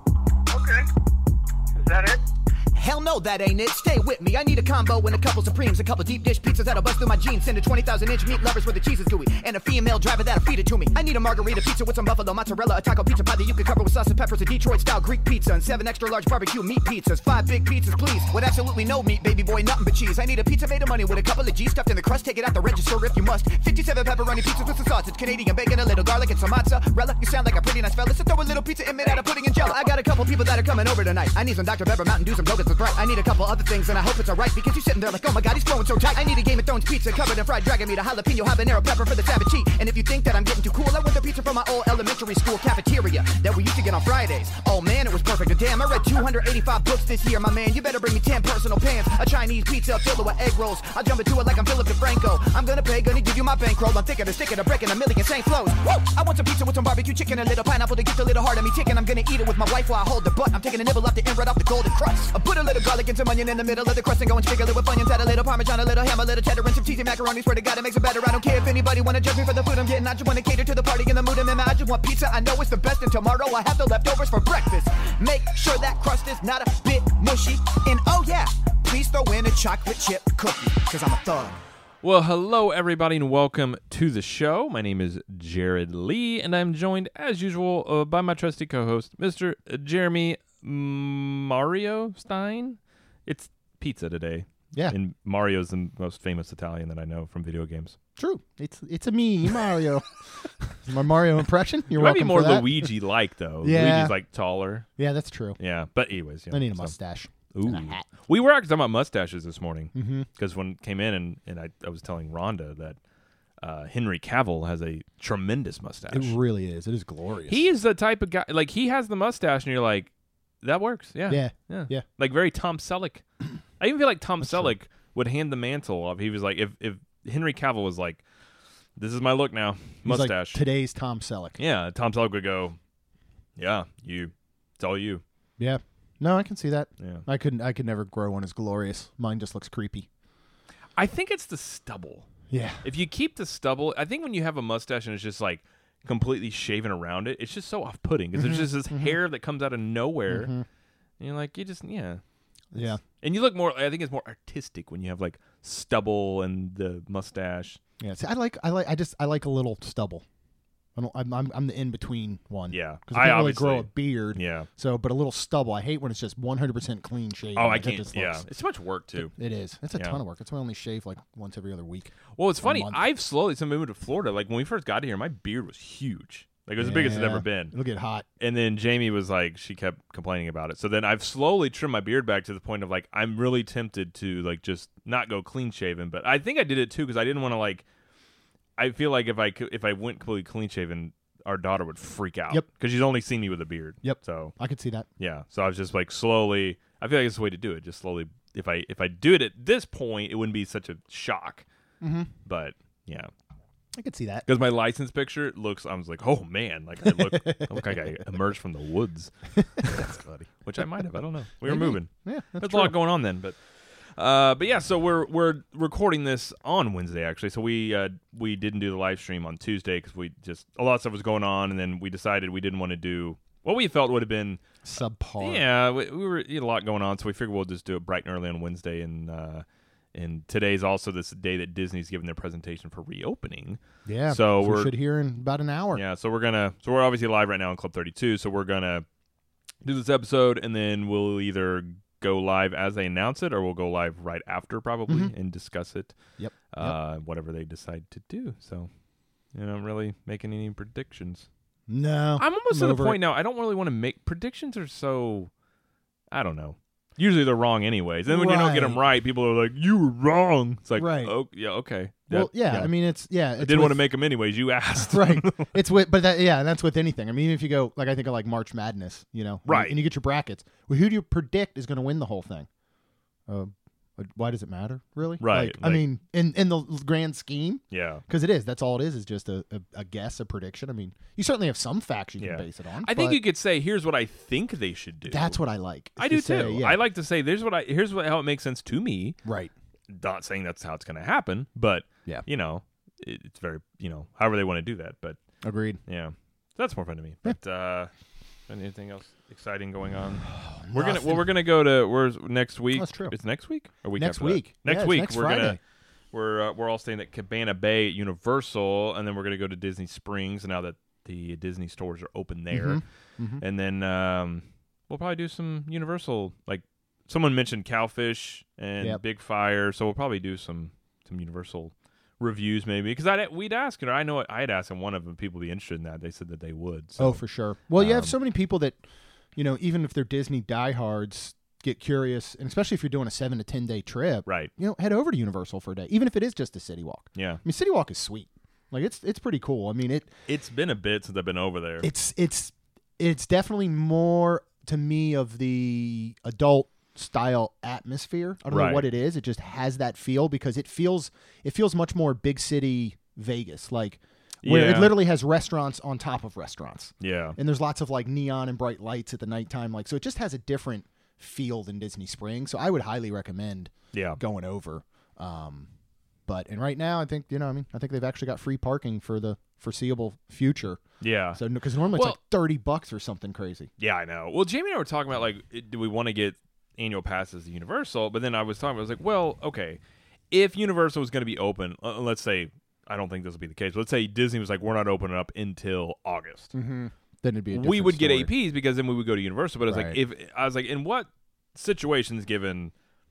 Okay. Is that it? Hell no, that ain't it. Stay with me. I need a combo and a couple supremes, a couple deep dish pizzas that'll bust through my jeans. Send a 20,000 inch meat lovers where the cheese is gooey, and a female driver that'll feed it to me. I need a margarita pizza with some buffalo mozzarella, a taco pizza pie that you can cover with sauce and peppers, a Detroit style Greek pizza, and seven extra large barbecue meat pizzas. Five big pizzas, please. With absolutely no meat, baby boy, nothing but cheese. I need a pizza made of money with a couple of G's stuffed in the crust. Take it out the register if you must. 57 pepperoni pizzas with some sausage, Canadian bacon, a little garlic, and some mozzarella. You sound like a pretty nice fella, so throw a little pizza in made out of pudding and jello. I got a couple people that are coming over tonight. I need some Dr. Pepper Mountain Dew, some yogurt with right. I need a couple other things, and I hope it's alright because you're sitting there like, oh my god, he's growing so tight. I need a Game of Thrones pizza covered in fried dragon meat, a jalapeno habanero pepper for the savage heat. And if you think that I'm getting too cool, I want the pizza from my old elementary school cafeteria that we used to get on Fridays. Oh man, it was perfect. And damn, I read 285 books this year, my man. You better bring me 10 personal pans, a Chinese pizza filled with egg rolls. I'll jump into it like I'm Philip DeFranco. I'm gonna pay, gonna give you my bankroll. I'm thinking of sticking a brick and a million St. Flows. Woo! I want some pizza with some barbecue chicken, a little pineapple to get a little heart of me chicken. I'm gonna eat it with my wife while I hold the butt. I'm taking a nibble off the end right off the golden crust. I put a little garlic and some onion in the middle of the crust and go and sprinkle it with onions. Add a little parmesan, a little ham, a little cheddar, and some cheesy macaroni. Swear to God, it makes it better. I don't care if anybody wanna judge me for the food I'm getting. I just wanna cater to the party and the mood I'm in. I just want pizza. I know it's the best, and tomorrow I have the leftovers for breakfast. Make sure that crust is not a bit mushy. And oh yeah, please throw in a chocolate chip cookie, cause I'm a thug. Well, hello, everybody, and welcome to the show. My name is Jared Lee, and I'm joined, as usual, uh, by my trusty co host, Mr. Jeremy Mario Stein. It's pizza today. Yeah. And Mario's the most famous Italian that I know from video games. True. It's it's a me, Mario. My Mario impression. You're It might be welcome more for that. Luigi like, though. Yeah. Luigi's like taller. Yeah, that's true. Yeah. But, anyways, yeah. I need a so- mustache. Ooh. We were actually talking about mustaches this morning Mm-hmm. because when came in and, and I, I was telling Rhonda that uh, Henry Cavill has a tremendous mustache. It really is. It is glorious. he is the type of guy like he has the mustache and you're like, that works. Yeah. Yeah. Yeah. Yeah. Like very Tom Selleck. I even feel like Tom Selleck would hand the mantle off. He was like if if Henry Cavill was like, This is my look now, He's like mustache. today's Tom Selleck. Yeah. yeah, Tom Selleck would go, Yeah, you it's all you. No, I can see that. Yeah. I couldn't. I could never grow one as glorious. Mine just looks creepy. I think it's the stubble. Yeah. If you keep the stubble, I think when you have a mustache and it's just like completely shaven around it, it's just so off putting because Mm-hmm. there's just this hair that comes out of nowhere. And you're like, you just, yeah. Yeah. And you look more, I think it's more artistic when you have like stubble and the mustache. Yeah. See, I like. I like. I just. I like a little stubble. I don't. I'm. I'm, I'm the in between one. Yeah. Because I I can't really grow a obviously- beard. Yeah. So, but a little stubble. I hate when it's just 100% clean shaven. Oh, I Like, that can't. just yeah. looks- It's so much work too. It is. It's a Yeah. ton of work. That's why I only shave like once every other week. Well, it's funny. month. I've slowly, since we moved to Florida, like when we first got here, my beard was huge. Like it was the biggest it's Yeah. ever been. It'll get hot. and then Jamie was like, she kept complaining about it. So then I've slowly trimmed my beard back to the point of like, I'm really tempted to like just not go clean shaven. But I think I did it too because I didn't want to like. I feel like if I cou- if I went completely clean shaven, our daughter would freak out. Yep. Because she's only seen me with a beard. Yep. So I could see that. yeah. So I was just like slowly. I feel like it's the way to do it. Just slowly. If I if I do it at this point, it wouldn't be such a shock. Mm-hmm. But yeah. I could see that. Because my license picture looks, I was like, oh man, like I look, I look like I emerged from the woods. that's funny. Which I might have, I don't know. We were moving. Yeah, that's There's a lot going on then, but, uh, but yeah. So we're we're recording this on Wednesday actually. So we uh, we didn't do the live stream on Tuesday because we just a lot of stuff was going on, and then we decided we didn't want to do what we felt would have been subpar. yeah, we, we were we had a lot going on, so we figured we'll just do it bright and early on Wednesday. And uh, and today's also this day that Disney's giving their presentation for reopening. Yeah. So we we're- should hear in about an hour. Yeah, so we're gonna so we're obviously live right now in Club Thirty Two. So we're gonna do this episode, and then we'll either go live as they announce it, or we'll go live right after probably and discuss it. Yep. Uh, whatever they decide to do. So. You know, I'm really making any predictions. No. I'm almost I'm to the over point now. I don't really want to make predictions. Are so, I don't know. Usually they're wrong anyways. Then when you don't get them right, people are like, "You were wrong." It's like, Right. oh yeah, okay. well, yeah, I mean, it's yeah. It's I didn't want to with- make them anyways. You asked, right. It's with, but that yeah, and that's with anything. I mean, even if you go like I think of like March Madness, you know, and you- Right. And you get your brackets. Well, who do you predict is going to win the whole thing? Uh, Like, Why does it matter, really? Right, Like, I like- mean, in in the grand scheme, Yeah. because it is. That's all it is. Is just a, a, a guess, a prediction. I mean, you certainly have some facts you Yeah. can base it on. I think but you could say, "Here's what I think they should do." That's what I like. is I to do say, too. yeah, I like to say, "There's what I here's what how it makes sense to me." right. Not saying that's how it's going to happen, but Yeah. you know, it, it's very you know however they want to do that. But Agreed. yeah, that's more fun to me. But uh, anything else exciting going on? we're gonna well, Oh, nothing. Oh, we're gonna go to where's next week. That's true. It's next week or week Next after that? week. Next Yeah, it's week next we're gonna Friday. we're uh, we're all staying at Cabana Bay at Universal, and then we're gonna go to Disney Springs now that the Disney stores are open there, Mm-hmm. and then um, we'll probably do some Universal. Like someone mentioned Cowfish and Yep. Big Fire, so we'll probably do some some Universal reviews maybe because I we'd ask you know I know I had asked and one of them people would be interested in that they said that they would so Oh, for sure. Well, you have so many people that, you know, even if they're Disney diehards, get curious, and especially if you're doing a seven to ten day trip, right You know, head over to Universal for a day, even if it is just a city walk. yeah I mean, city walk is sweet. Like it's it's pretty cool. I mean, it it's been a bit since I've been over there it's it's it's definitely more to me of the adult style atmosphere. I don't Right. know what it is. It just has that feel because it feels it feels much more big city Vegas, like where Yeah. it literally has restaurants on top of restaurants. yeah And there's lots of like neon and bright lights at the nighttime like so it just has a different feel than Disney Springs. So I would highly recommend yeah going over. Um, but and right now, I think you know, what I mean, I think they've actually got free parking for the foreseeable future. yeah So because normally Well- it's like thirty bucks or something crazy. Yeah, I know. Well, Jamie and I were talking about like, it- do we want to get annual passes to Universal? But then I was talking, I was like, well, okay, if Universal was going to be open, uh, let's say, I don't think this will be the case. But let's say Disney was like, we're not opening up until August. Then it'd be a We would get different APs because then we would go to Universal. But I was like, Right. if I was like, in what situations, given